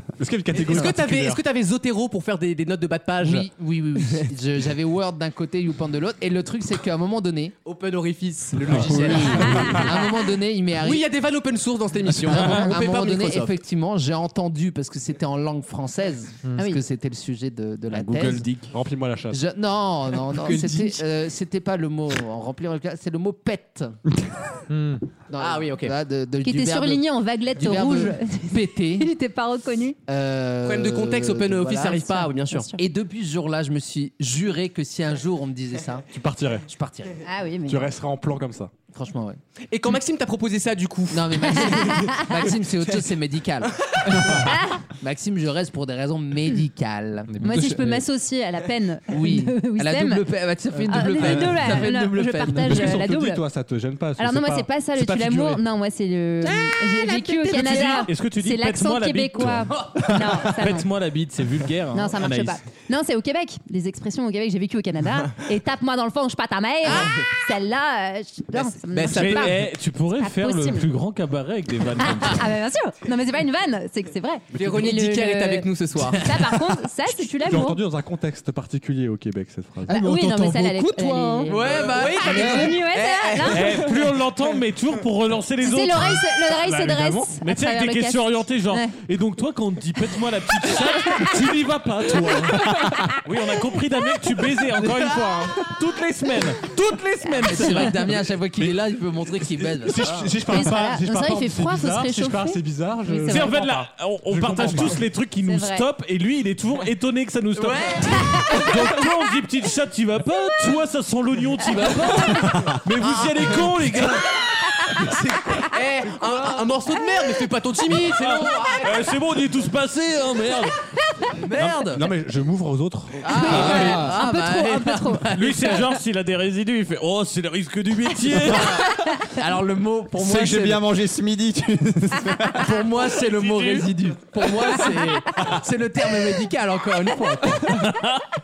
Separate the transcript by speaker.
Speaker 1: Est-ce qu'il y a une catégorie
Speaker 2: Est-ce que t'avais
Speaker 1: particulière
Speaker 2: est-ce que t'avais Zotero pour faire des, des notes de bas de page
Speaker 3: Oui, oui, oui. oui. Je- J'avais Word d'un côté, YouPorn de l'autre. Et le truc, c'est qu'à un moment donné,
Speaker 2: Open Orifice, le
Speaker 3: logiciel.
Speaker 2: logiciel.
Speaker 3: Ah, à un moment donné, il m'est
Speaker 2: Oui, il
Speaker 3: arrivé.
Speaker 2: y a des vannes open source dans cette émission.
Speaker 3: à un
Speaker 2: On paye
Speaker 3: moment
Speaker 2: pas
Speaker 3: donné,
Speaker 2: Microsoft. Ah
Speaker 3: effectivement, j'ai entendu parce que c'était en langue française, parce
Speaker 4: oui.
Speaker 3: que c'était le sujet de, de la
Speaker 5: Google
Speaker 3: thèse.
Speaker 5: Dick.
Speaker 1: Remplis-moi la chatte.
Speaker 3: Je- non, non, non,
Speaker 2: Google
Speaker 3: c'était,
Speaker 2: Dick.
Speaker 3: euh, c'était pas le mot en remplir le cas, c'est le mot pète.
Speaker 6: Hmm.
Speaker 3: Dans-
Speaker 2: Ah oui, ok.
Speaker 3: là, de- de-
Speaker 4: Qui
Speaker 3: du
Speaker 4: était
Speaker 3: verbe-
Speaker 4: surligné en vaguelette
Speaker 3: du verbe
Speaker 4: rouge.
Speaker 3: Péter.
Speaker 4: Il n'était pas reconnu.
Speaker 3: Euh,
Speaker 2: Problème de contexte, Open
Speaker 3: voilà.
Speaker 2: Office n'arrive pas, oui, bien sûr.
Speaker 3: Et depuis ce jour-là, je me suis juré que si un jour on me disait ça,
Speaker 1: Tu partirais.
Speaker 3: je partirais.
Speaker 4: Ah oui, mais.
Speaker 1: Tu resterais en plan comme ça.
Speaker 3: Franchement, ouais.
Speaker 2: Et quand Maxime t'a proposé ça, du coup
Speaker 3: Non, mais Maxime, Maxime, c'est autre chose, c'est médical. Maxime, je reste pour des raisons médicales.
Speaker 4: Moi, si je peux m'associer à la peine
Speaker 3: euh, Oui,
Speaker 4: de
Speaker 3: à la
Speaker 4: Wissem-
Speaker 3: double peine. Bah, ça fait une
Speaker 4: Ah,
Speaker 3: double
Speaker 4: les
Speaker 3: peine.
Speaker 4: deux, là,
Speaker 3: Ça fait une
Speaker 4: là,
Speaker 3: double
Speaker 4: je
Speaker 3: peine.
Speaker 4: partage
Speaker 1: Parce que si on
Speaker 4: la
Speaker 1: te le dit,
Speaker 4: double.
Speaker 1: toi, ça te gêne pas.
Speaker 4: Alors non, moi c'est pas ça le tue l'amour. Non, moi c'est le.
Speaker 3: Ah,
Speaker 4: J'ai vécu au
Speaker 5: Est-ce que tu dis-
Speaker 4: Canada.
Speaker 5: est-ce que tu dis
Speaker 4: C'est l'accent
Speaker 5: pète-moi la bite,
Speaker 4: québécois.
Speaker 5: toi
Speaker 4: Non, ça non.
Speaker 5: Pète-moi la bite, c'est vulgaire. hein,
Speaker 4: Non, ça marche
Speaker 5: Anaïs.
Speaker 4: pas. Non, c'est au Québec. Les expressions au Québec, j'ai vécu au Canada. Et tape-moi dans le fond, je pas ta mère. Celle-là, euh, je... non, ça me
Speaker 5: Mais
Speaker 4: marche pas.
Speaker 5: eh, tu pourrais
Speaker 4: C'est pas
Speaker 5: faire le
Speaker 4: possible.
Speaker 5: plus grand cabaret avec des vannes comme ça.
Speaker 4: Ah bah bien sûr. Non mais c'est pas une vanne, c'est que c'est vrai.
Speaker 2: Véronique
Speaker 4: Et le-
Speaker 2: Dicker est
Speaker 4: le-
Speaker 2: avec nous ce soir.
Speaker 4: Ça par contre, ça c'est tu
Speaker 1: J'ai
Speaker 4: l'amour.
Speaker 1: entendu Ah, dans un contexte particulier au Québec cette phrase.
Speaker 4: Bah oui, non mais ça elle est- elle
Speaker 7: hein.
Speaker 4: est- Ah,
Speaker 2: Ouais, bah oui,
Speaker 4: Elle est venue, ouais, ça va, là.
Speaker 5: Eh, plus on l'entend, mais toujours pour relancer les
Speaker 4: Tu sais,
Speaker 5: autres. Bah,
Speaker 4: l'oreille se- l'oreille se dresse
Speaker 5: évidemment.
Speaker 4: à
Speaker 5: Mais tu sais, avec
Speaker 4: travers
Speaker 5: des
Speaker 4: le
Speaker 5: questions
Speaker 4: casque.
Speaker 5: orientées, genre.
Speaker 4: Ouais.
Speaker 5: Et donc, toi, quand on te dit pète-moi la petite chatte, tu n'y vas pas, toi. oui, on a compris, Damien, que tu baisais, encore une fois. hein. Toutes les semaines. Toutes les semaines.
Speaker 3: C'est vrai que Damien, à chaque fois qu'il est là, il peut montrer qu'il baise.
Speaker 1: Si je, si je
Speaker 4: Et
Speaker 1: parle
Speaker 4: ça va.
Speaker 1: pas, si je
Speaker 4: Non,
Speaker 1: parle
Speaker 4: c'est vrai,
Speaker 1: pas,
Speaker 4: il fait
Speaker 1: c'est
Speaker 4: froid, faut se
Speaker 1: bizarre. Si je parle,
Speaker 4: réchauffer.
Speaker 1: c'est bizarre.
Speaker 4: Oui,
Speaker 1: Je...
Speaker 4: c'est
Speaker 5: C'est en
Speaker 4: vrai.
Speaker 5: fait là, on, on
Speaker 1: Je
Speaker 5: partage
Speaker 1: comprends pas.
Speaker 5: tous les trucs qui
Speaker 4: C'est
Speaker 5: nous
Speaker 4: vrai.
Speaker 5: stoppent et lui il est toujours étonné que ça nous stoppe. Donc toi on dit petite chatte tu vas pas, toi ça sent l'oignon tu vas pas. Mais vous y allez con les gars
Speaker 2: Eh, un, un morceau de merde, mais fais pas ton timide, c'est bon.
Speaker 5: Eh, C'est bon on y est tous passés hein merde Ah,
Speaker 2: Merde. Ah,
Speaker 1: Non, mais je m'ouvre aux autres.
Speaker 4: Un
Speaker 2: bah,
Speaker 4: peu trop, un peu trop.
Speaker 5: Lui c'est genre s'il a des résidus il fait Oh c'est le risque du métier
Speaker 3: Alors le mot pour
Speaker 8: C'est
Speaker 3: moi,
Speaker 8: que j'ai
Speaker 3: c'est
Speaker 8: bien mangé ce midi. tu-
Speaker 3: pour moi c'est le mot résidu. Pour moi c'est c'est le terme médical encore une fois.